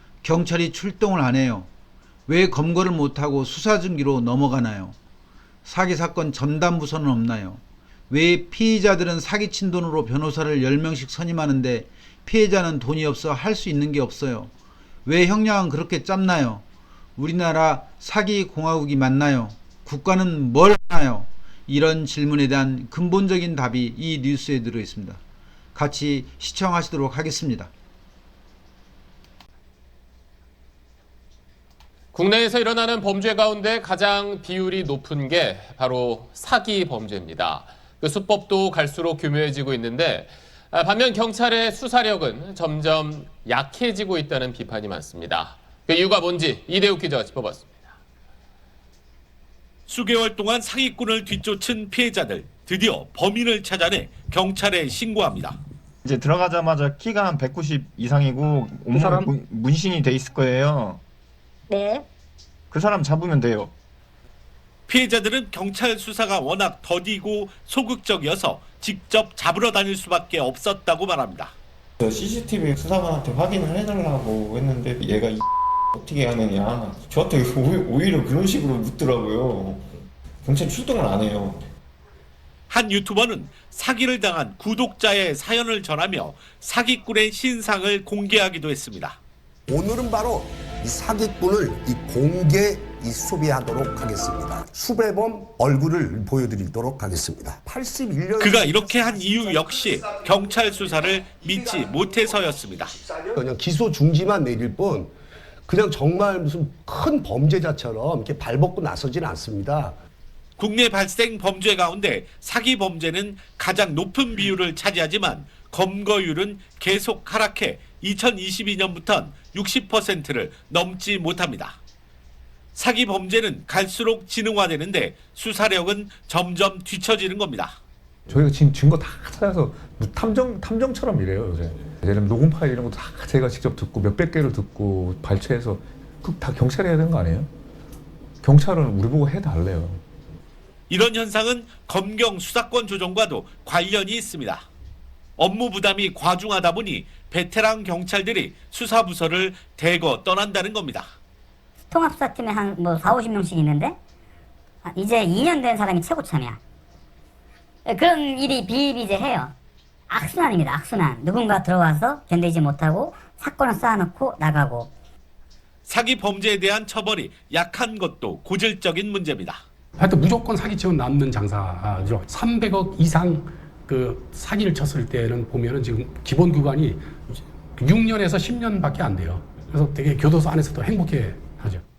경찰이 출동을 안 해요. 왜 검거를 못하고 수사 중기로 넘어가나요? 사기 사건 전담 부서는 없나요? 왜 피의자들은 사기친 돈으로 변호사를 10명씩 선임하는데 피해자는 돈이 없어 할 수 있는 게 없어요? 왜 형량은 그렇게 짧나요? 우리나라 사기 공화국이 맞나요? 국가는 뭘 하나요? 이런 질문에 대한 근본적인 답이 이 뉴스에 들어 있습니다. 같이 시청하시도록 하겠습니다. 국내에서 일어나는 범죄 가운데 가장 비율이 높은 게 바로 사기 범죄입니다. 그 수법도 갈수록 교묘해지고 있는데 아, 반면 경찰의 수사력은 점점 약해지고 있다는 비판이 많습니다. 그 이유가 뭔지 이대욱 기자가 짚어봤습니다. 수개월 동안 사기꾼을 뒤쫓은 피해자들 드디어 범인을 찾아내 경찰에 신고합니다. 이제 들어가자마자 키가 한 190 이상이고 온몸에 사람? 문- 문신이 돼 있을 거예요. 네. 그 사람 잡으면 돼요. 피해자들은 경찰 수사가 워낙 더디고 소극적이어서 직접 잡으러 다닐 수밖에 없었다고 말합니다. 저 CCTV 수사관한테 확인을 해달라고 했는데 얘가 이 어떻게 하느냐 저한테 오히- 오히려 그런 식으로 묻더라고요 경찰 출동을 안 해요 한 유튜버는 사기를 당한 구독자의 사연을 전하며 사기꾼의 신상을 공개하기도 했습니다. 오늘은 바로 이 사기꾼을 이 공개 이 수배하도록 하겠습니다. 수배범 얼굴을 보여드리도록 하겠습니다. 81년 그가 이렇게 한 이유 역시 경찰 수사를 믿지 못해서였습니다. 그냥 기소 중지만 내릴 뿐 그냥 정말 무슨 큰 범죄자처럼 이렇게 발벗고 나서진 않습니다. 국내 발생 범죄 가운데 사기 범죄는 가장 높은 비율을 차지하지만 검거율은 계속 하락해 2022년부터는 60%를 넘지 못합니다. 사기 범죄는 갈수록 지능화되는데 수사력은 점점 뒤처지는 겁니다. 저희가 지금 증거 다 찾아서 뭐 탐정 탐정처럼 이래요 요새. 예를 녹음 파일 이런 것도 다 제가 직접 듣고 몇백 개를 듣고 발췌해서 그다 경찰이 해야 되는 거 아니에요? 경찰은 우리 보고 해달래요. 이런 현상은 검경 수사권 조정과도 관련이 있습니다. 업무 부담이 과중하다 보니 베테랑 경찰들이 수사 부서를 대거 떠난다는 겁니다. 통합수사팀에 한 뭐 4, 50명씩 있는데 아, 이제 2년 된 사람이 최고참이야. 예, 그런 일이 비일비재해요. 악순환입니다. 악순환. 누군가 들어와서 견디지 못하고 사건을 쌓아놓고 나가고 사기 범죄에 대한 처벌이 약한 것도 고질적인 문제입니다. 하여튼 무조건 사기치고 남는 장사죠. 300억 이상 그 사기를 쳤을 때는 보면은 지금 기본 구간이 6년에서 10년밖에 안 돼요. 그래서 되게 교도소 안에서도 행복해.